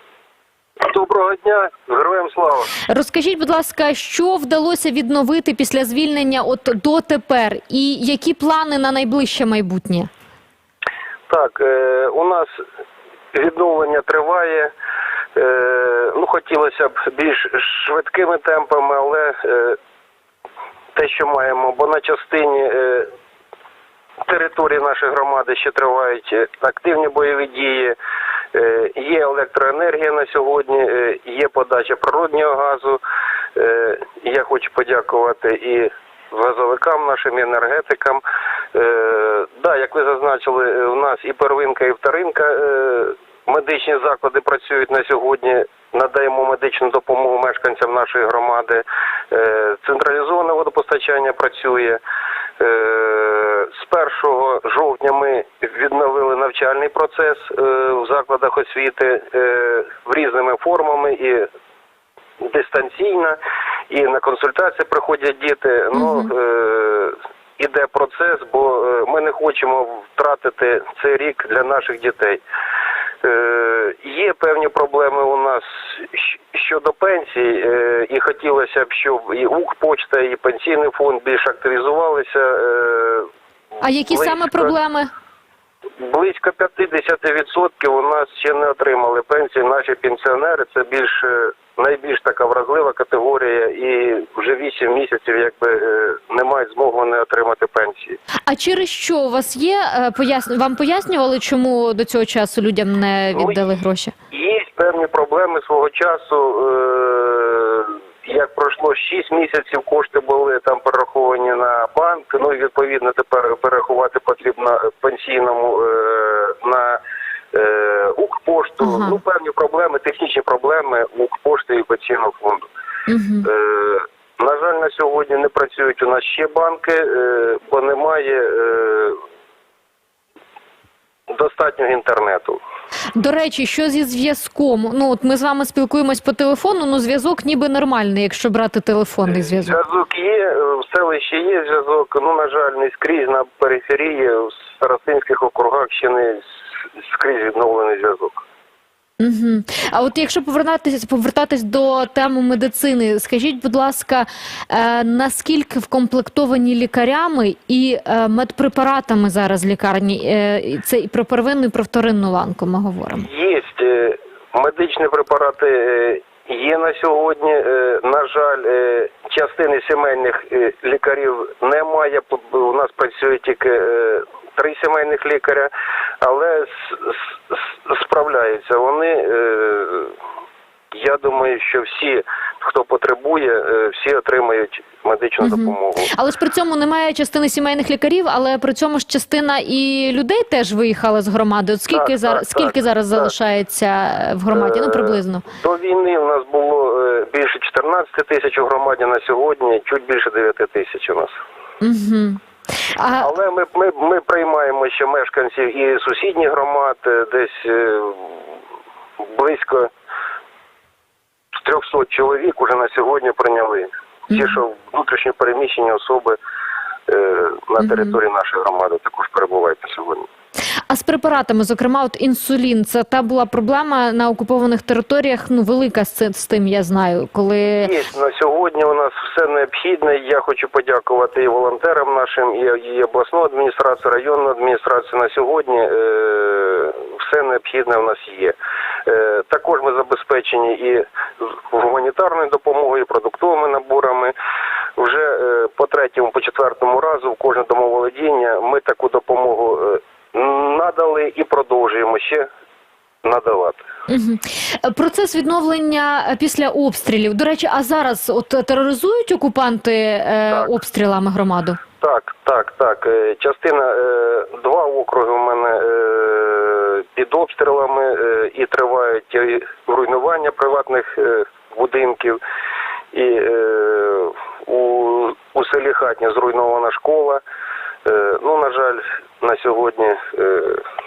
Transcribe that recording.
Доброго дня, героям слава. Розкажіть, будь ласка, що вдалося відновити після звільнення от дотепер, і які плани на найближче майбутнє? Так, е, у нас відновлення триває. Е, ну, хотілося б більш швидкими темпами, але е, те, що маємо, бо на частині е, території нашої громади ще тривають активні бойові дії. Є електроенергія на сьогодні, є подача природнього газу. Я хочу подякувати і газовикам, нашим і енергетикам. Да, як ви зазначили, у нас і первинка, і вторинка медичні заклади працюють на сьогодні. Надаємо медичну допомогу мешканцям нашої громади. Е, Централізоване водопостачання працює. Е, З 1 жовтня ми відновили навчальний процес е, в закладах освіти в різними формами і дистанційно, і на консультації приходять діти. Ну іде процес, бо ми не хочемо втратити цей рік для наших дітей. Е, Є певні проблеми у нас щодо пенсій, е, і хотілося б, щоб і Укрпочта, і пенсійний фонд більш активізувалися. е, А які саме проблеми? Близько 50% у нас ще не отримали пенсії. Наші пенсіонери це більш е, найбільш така вразлива категорія, і вже 8 місяців якби е, не мають змоги не отримати пенсії. А через що у вас є е, поясню? Вам пояснювали, чому до цього часу людям не Ну, віддали гроші? Є певні проблеми свого часу. Е- як пройшло 6 місяців, кошти були там перераховані на банк. Ну і відповідно тепер перерахувати потрібно пенсійному е- на е- Укрпошту. Ага. Ну певні проблеми, технічні проблеми Укрпошти і пенсійного фонду. Угу. Е, на жаль, на сьогодні не працюють у нас ще банки, е, бо немає е, достатнього інтернету. До речі, що зі зв'язком? Ну от ми з вами спілкуємось по телефону. Ну зв'язок ніби нормальний, якщо брати телефонний зв'язок. Зв'язок є, е, в селищі є зв'язок, ну, на жаль, не скрізь на периферії, в Сарасинських округах ще не скрізь відновлений зв'язок. Угу. А от якщо повертатись, повертатись до теми медицини, скажіть, будь ласка, е, наскільки вкомплектовані лікарями і е, медпрепаратами зараз лікарні? Е, це і про первинну, і про вторинну ланку ми говоримо. Є е, медичні препарати е, є на сьогодні. Е, На жаль, е, частини сімейних лікарів немає. У нас працює тільки три сімейних лікаря, але справляються вони. е, Я думаю, що всі, хто потребує, е, всі отримають медичну Мгм. допомогу. Але ж при цьому немає частини сімейних лікарів, але при цьому ж частина і людей теж виїхала з громади. От скільки Так, зараз так, скільки так, зараз так. залишається в громаді? Ну Е, приблизно. До війни у нас було більше 14 тисяч у громаді, на сьогодні чуть більше 9 тисяч у нас. Угу. А, Але ми, ми, ми приймаємо ще мешканців і сусідніх громад, десь е, близько 300 чоловік уже на сьогодні прийняли. Ті, що внутрішньо переміщені особи е, на території нашої громади також перебувають на сьогодні. А з препаратами, зокрема, от інсулін, це та була проблема на окупованих територіях. Ну велика з, з тим, я знаю, коли Є на сьогодні у нас все необхідне. Я хочу подякувати і волонтерам нашим, і, і обласну адміністрацію, районну адміністрацію. На сьогодні е, все необхідне у нас є. Е, також ми забезпечені і гуманітарною допомогою, і продуктовими наборами. Вже е, по третьому, по четвертому разу в кожне домоволодіння ми таку допомогу і продовжуємо ще надавати. Е, процес відновлення після обстрілів. До речі, а зараз от тероризують окупанти е, обстрілами громаду? Так, так, так. Е, Частина е, два округи у мене е, під обстрілами е, і тривають руйнування приватних е, будинків. І е, у, у селі Хатня зруйнована школа. Е, ну, на жаль, на сьогодні е,